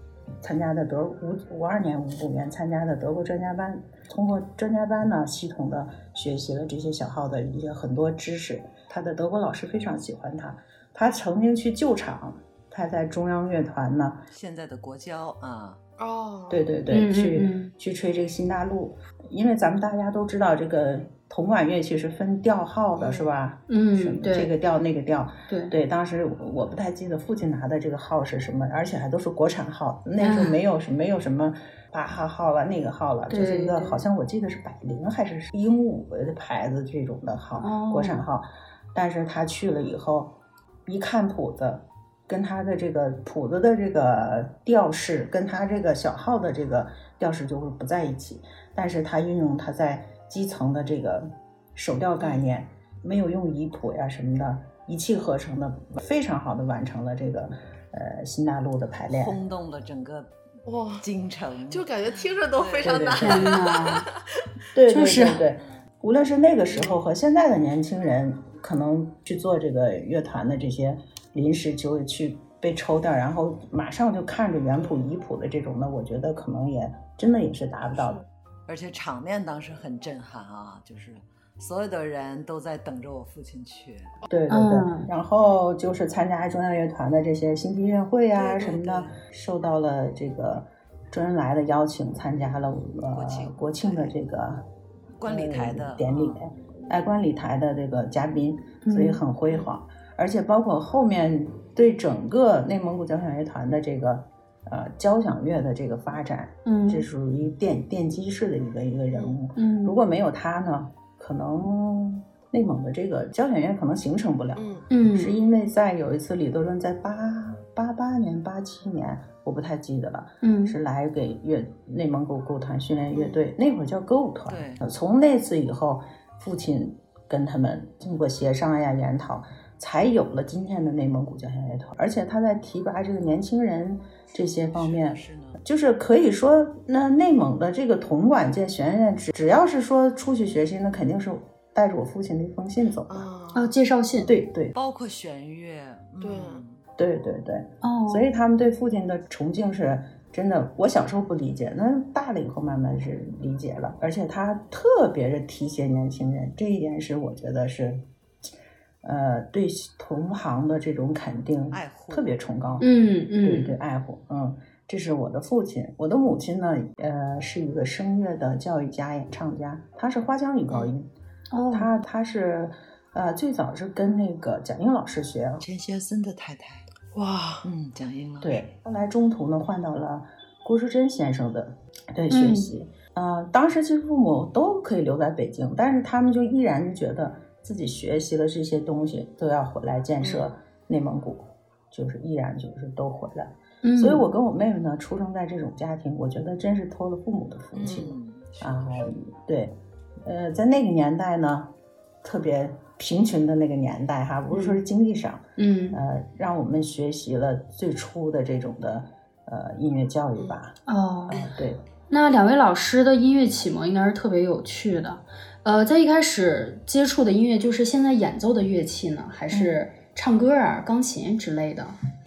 参加的德五五二年五五年参加的德国专家班，通过专家班呢，系统的学习了这些小号的一些很多知识。他的德国老师非常喜欢他，他曾经去救场，他在中央乐团呢，现在的国交啊，哦，对对对，嗯嗯去嗯去吹这个新大陆，因为咱们大家都知道这个铜管乐器是分调号的，是吧？什么嗯，这对个调那个调，对对，当时我我不太记得父亲拿的这个号是什么，而且还都是国产号，那时候嗯没有什没有什么巴哈号了，那个号了，就是一个对对好像我记得是百灵还是鹦鹉的牌子这种的号，哦国产号。但是他去了以后，一看谱子，跟他的这个谱子的这个调式，跟他这个小号的这个调式就会不在一起。但是他运用他在基层的这个手调概念，没有用仪谱呀什么的，一气呵成的，非常好的完成了这个呃新大陆的排练。轰动了整个哇，京城，就感觉听着都非对常对难。对 天呐，对对就对是对对，无论是那个时候和现在的年轻人，可能去做这个乐团的这些临时就去被抽掉，然后马上就看着原谱遗谱的这种的，我觉得可能也真的也是达不到的。而且场面当时很震撼啊，就是所有的人都在等着我父亲去，哦对对对，嗯然后就是参加中央乐团的这些星级音乐会啊对对什么的对，受到了这个周恩来的邀请，参加了呃国庆国庆的这个观礼台的呃典礼嗯，爱观礼台的这个嘉宾，所以很辉煌。而且包括后面对整个内蒙古交响乐团的这个呃交响乐的这个发展，嗯这属于奠奠基式的一个一个人物。嗯，如果没有他呢，可能内蒙的这个交响乐可能形成不了。嗯，嗯是因为在有一次李德润在八八八年、八七年，我不太记得了，嗯是来给乐内蒙古歌舞团训练乐队，那会儿叫歌舞团。嗯对呃从那次以后，父亲跟他们经过协商呀、研讨，才有了今天的内蒙古交响乐团。而且他在提拔这个年轻人这些方面，是呢，就是可以说，那内蒙的这个铜管界学院，只只要是说出去学习，那肯定是带着我父亲的一封信走的。啊，哦，介绍信对对包括弦乐，对嗯对对对，哦，所以他们对父亲的崇敬是真的，我小时候不理解，那大了以后慢慢是理解了，而且他特别的提携年轻人，这一点是我觉得是，呃，对同行的这种肯定爱护特别崇高，嗯对嗯对，爱护，嗯，这是我的父亲，我的母亲呢，呃，是一个声乐的教育家、演唱家，她是花腔女高音，哦，她她是，呃，最早是跟那个蒋英老师学，钱学森的太太，哇，嗯，蒋英老师，对，后来中途呢换到了郭淑珍先生的对学习。呃，当时其实父母都可以留在北京，但是他们就依然是觉得自己学习了这些东西都要回来建设内蒙古，就是依然就是都回来。嗯所以我跟我妹妹呢出生在这种家庭，我觉得真是托了父母的福气。嗯，是啊，对，呃，在那个年代呢，特别贫穷的那个年代哈，不是说是经济上，嗯呃，让我们学习了最初的这种的呃音乐教育吧。哦，哎、对，那两位老师的音乐启蒙应该是特别有趣的。呃，在一开始接触的音乐就是现在演奏的乐器呢，还是嗯唱歌啊、钢琴之类的？